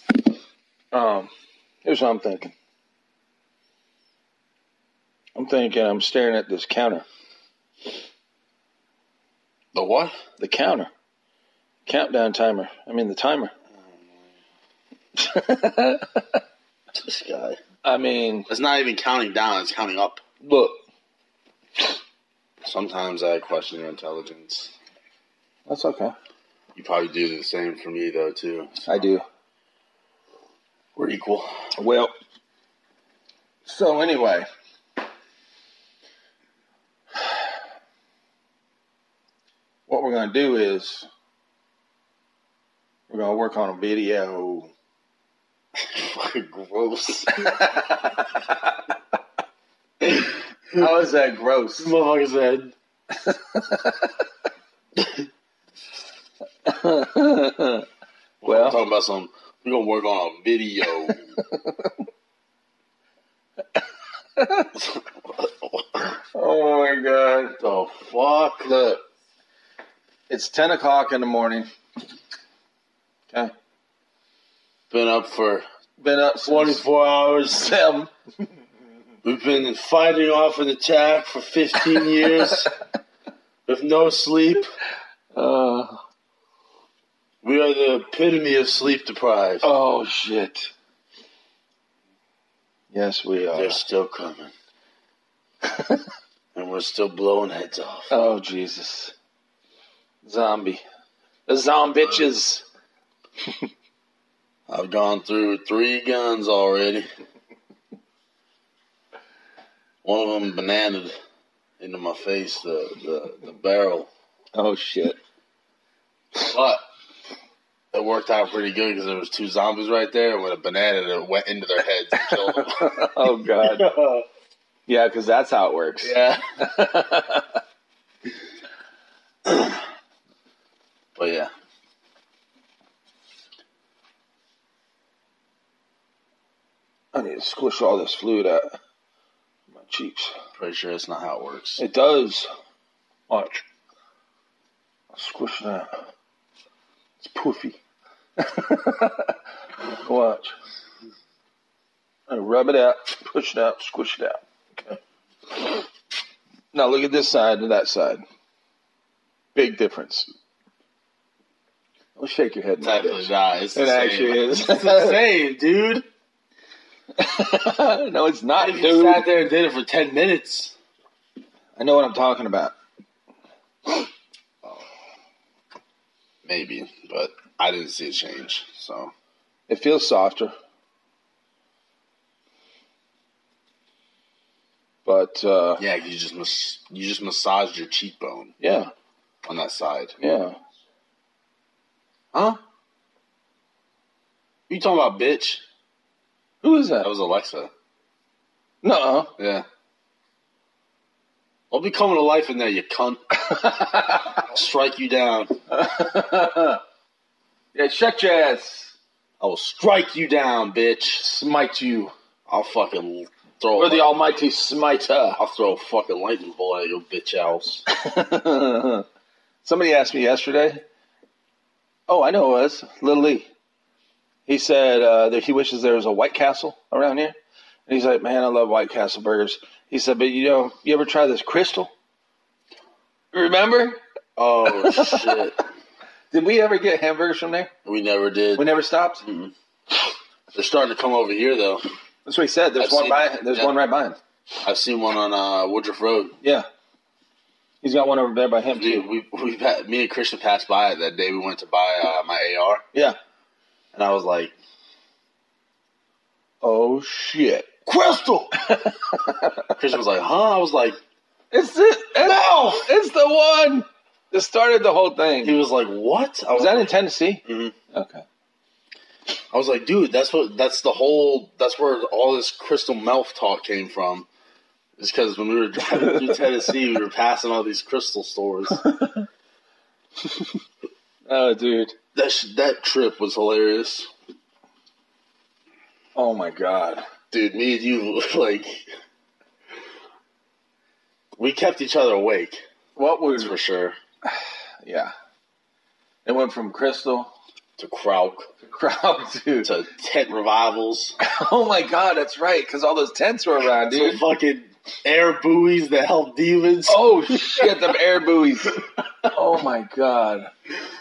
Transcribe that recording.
Um, here's what I'm thinking. I'm thinking I'm staring at this counter. The what? The counter. Countdown timer. I mean the timer. This guy. I mean, It's not even counting down, it's counting up. look, Sometimes I question your intelligence. that's okay. You probably do the same for me, though, too. I do. We're equal. Well, so anyway, what we're going to do is we're going to work on a video. Fucking gross. How is that gross? Motherfucker's head. Well- Oh Well, talking about some. We're gonna work on a video. oh my god. the fuck? Look, it's 10 o'clock in the morning. Okay. Been up for Been up since 24 hours. 7. We've been fighting off an attack for 15 years with no sleep. Uh, We are the epitome of sleep deprived. oh shit. Yes, we are. They're still coming. and we're still blowing heads off. Oh Jesus! Zombie, the zombitches. I've gone through three guns already. One of them bananaed into my face, the, the, the barrel. Oh shit! But it worked out pretty good because there was two zombies right there. and With a banana that went into their heads and killed them. Oh god! Yeah, because that's how it works. yeah. but yeah. I need to squish all this fluid out of my cheeks. Pretty sure that's not how it works. It does. Watch. Squish it out. It's poofy. Watch. I rub it out, push it out, squish it out. Okay. Now look at this side and that side. Big difference. Don't shake your head. It's like actually that. not. It's the It same. actually is. It's the same, dude. no, it's not, If you dude. sat there and did it for 10 minutes. I know what I'm talking about. Maybe, but I didn't see a change. So It feels softer. But uh, yeah, you just mas- you just massaged your cheekbone yeah, on that side. yeah. Huh? You talking about bitch? Who is that? That was Alexa. No. Yeah. I'll be coming to life in there, you cunt. I'll strike you down. Yeah, shut your ass. I will strike you down, bitch. Smite you. I'll fucking throw. a Or the lightning- Almighty smiter. I'll throw a fucking lightning bolt at your bitch house. Somebody asked me yesterday. Oh, I know who it was Little Lee. He said uh, that he wishes there was a White Castle around here, and he's like, "Man, I love White Castle burgers." He said, "But you know, you ever try this Crystal? Remember? Oh shit! Did we ever get hamburgers from there? We never did. We never stopped. They're starting to come over here though. That's what he said. There's I've one seen by. that. There's Yeah. one right behind. I've seen one on uh, Woodruff Road. Yeah, he's got one over there by him Dude, too. we we had, me and Christian passed by it that day. We went to buy uh, my AR, Yeah. and I was like, Oh shit! "Crystal." Christian was like, "Huh?" I was like, It's it. No, it's the one Mm-hmm. that started the whole thing. "He was like, what?" I Was was, that in Tennessee? Mhm. Okay. I was like, "Dude, that's what that's the whole that's where all this crystal meth talk came from." It's because when we were driving through Tennessee, we were passing all these crystal stores. Oh, dude. That sh- that trip was hilarious, Oh my God. dude. Me and you like. We kept each other awake, What was? that's for sure. Yeah. It went from Crystal to Krauk, Crowd, dude. to tent revivals, Oh my god, that's right. Because all those tents were around, to dude. fucking air buoys that help demons. Oh shit, them air buoys. Oh my god.